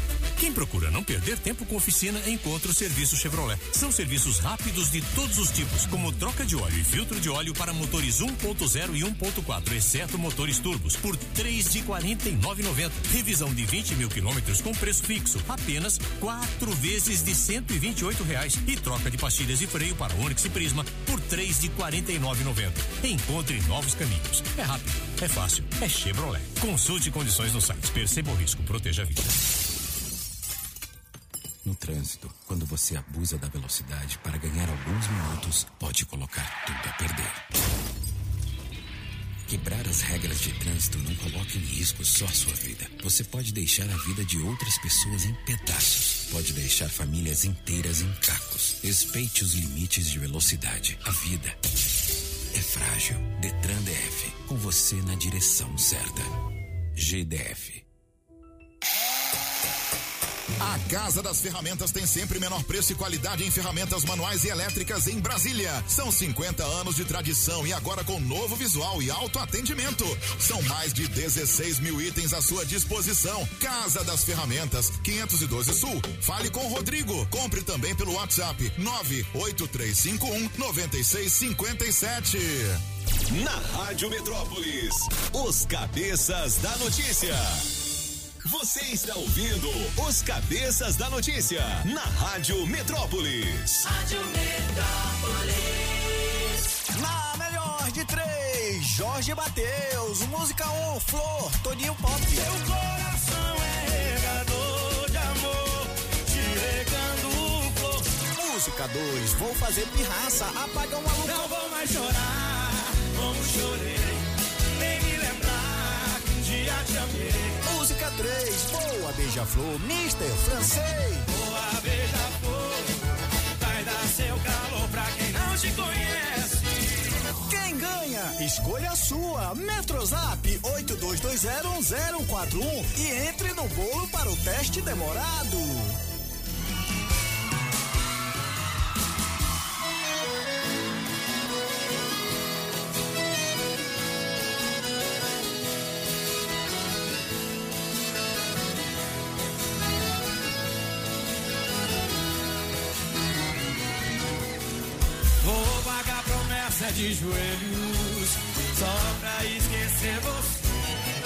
Quem procura não perder tempo com oficina, encontra o serviço Chevrolet. São serviços rápidos de todos os tipos, como troca de óleo e filtro de óleo para motores 1.0 e 1.4, exceto motores turbos, por três de 49,90. Revisão de 20 mil quilômetros com preço fixo, apenas quatro vezes de 128 reais. E troca de pastilhas de freio para Onix e Prisma por três de 49,90. Encontre novos caminhos. É rápido, é fácil, é Chevrolet. Consulte condições no site. Perceba o risco, proteja a vida. No trânsito, quando você abusa da velocidade para ganhar alguns minutos, pode colocar tudo a perder. Quebrar as regras de trânsito não coloca em risco só a sua vida. Você pode deixar a vida de outras pessoas em pedaços. Pode deixar famílias inteiras em cacos. Respeite os limites de velocidade. A vida é frágil. Detran DF. Com você na direção certa. GDF. A Casa das Ferramentas tem sempre menor preço e qualidade em ferramentas manuais e elétricas em Brasília. São 50 anos de tradição e agora com novo visual e alto atendimento. São mais de 16 mil itens à sua disposição. Casa das Ferramentas, 512 Sul. Fale com o Rodrigo. Compre também pelo WhatsApp 98351 9657. Na Rádio Metrópolis, os cabeças da notícia. Você está ouvindo os cabeças da notícia na Rádio Metrópolis. Rádio Metrópolis. Na melhor de três, Jorge Mateus, música 1, um, Flor, Toninho Pop. Seu coração é regador de amor, te regando flor. Música 2, vou fazer pirraça, apaga uma luz. Não vou mais chorar, como chorei, nem me lembrar que um dia te amei. Música 3, Boa Beija-Flor, Mister Francês. Boa Beija-Flor, vai dar seu calor pra quem não te conhece. Quem ganha? Escolha a sua. Metrozap 82201041 e entre no bolo para o teste demorado. Vou pagar promessa de joelhos só pra esquecer você.